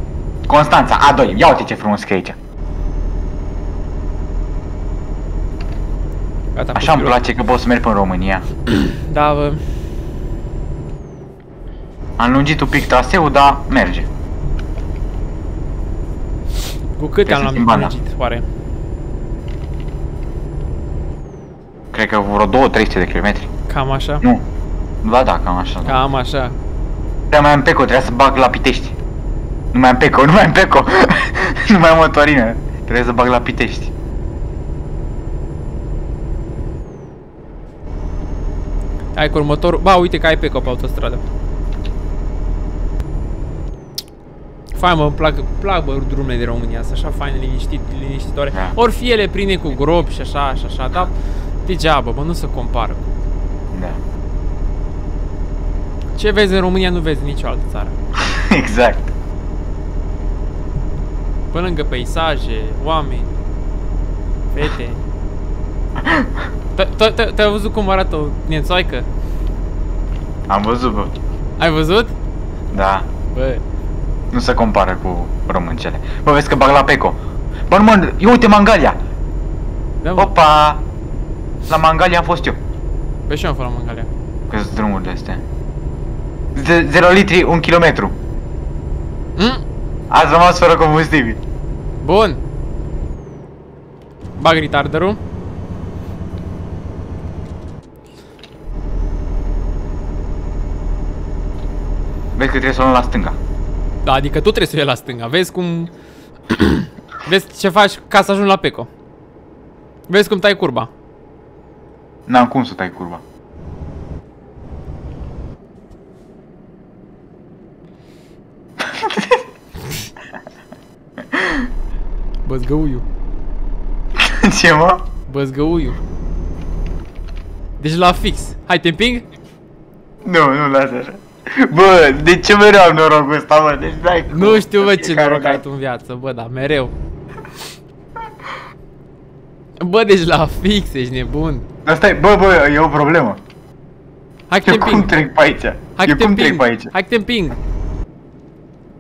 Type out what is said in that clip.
Constanța, A2. Ia uite ce frumos că e aici. Gata, am Așa pus îmi place că pot să merg până în România. Da, bă. Am lungit un pic traseul, dar merge. Cu cât Trebuie am să schimb bana. lungit, oare? Cred că vreo 2-300 de kilometri. Cam așa? Nu. Ba da, cam așa. Da. Cam așa. Da, mai am Peco, trebuia să bag la Pitești. Nu mai am Peco, nu mai am Peco. nu mai am motorină. Trebuie să bag la Pitești. Hai cu următorul. Ba, uite că ai pe pe autostradă. Fain, mă, îmi plac, plac bă, drumurile de România, sunt așa faine, liniștit, liniștitoare. Da. Or fi ele pline cu gropi și așa, și așa, dar degeaba, bă, nu se compară. Da. Ce vezi în România nu vezi în nicio altă țară. exact. Pe lângă peisaje, oameni, fete. Te- te- te- Te-ai văzut cum arată o nețoaică? Am văzut, bă. Ai văzut? Da. Bă, Nu se compară cu româncele. Bă, vezi că bag la Peco. Bă, nu mă, ia uite Mangalia. Da, mă. Opa! La Mangalia am fost eu. Pe și eu am fost la Mangalia. Că sunt drumuri de astea. 0 litri, 1 kilometru. Mm? Ați rămas fără combustibil. Bun. Bag retarderul. Vezi că trebuie să o luăm la stânga. Da, adică tu trebuie să iei la stânga. Vezi cum... Vezi ce faci ca să ajungi la Peco. Vezi cum tai curba. N-am cum să tai curba. Băzgăuiu. Ce mă? Băzgăuiu. Deci la fix. Hai, te împing? Nu, nu lasă așa. Bă, de ce mereu am norocul ăsta, mă? Deci dai cu- Nu știu, bă, ce fiecare noroc ai dată. tu în viață, bă, da, mereu. Bă, deci la fix, ești nebun. Dar stai, bă, bă, e o problemă. Hai că te Eu cum împing. trec pe aici? Hai Eu că te cum trec împing. pe aici? Hai că te împing.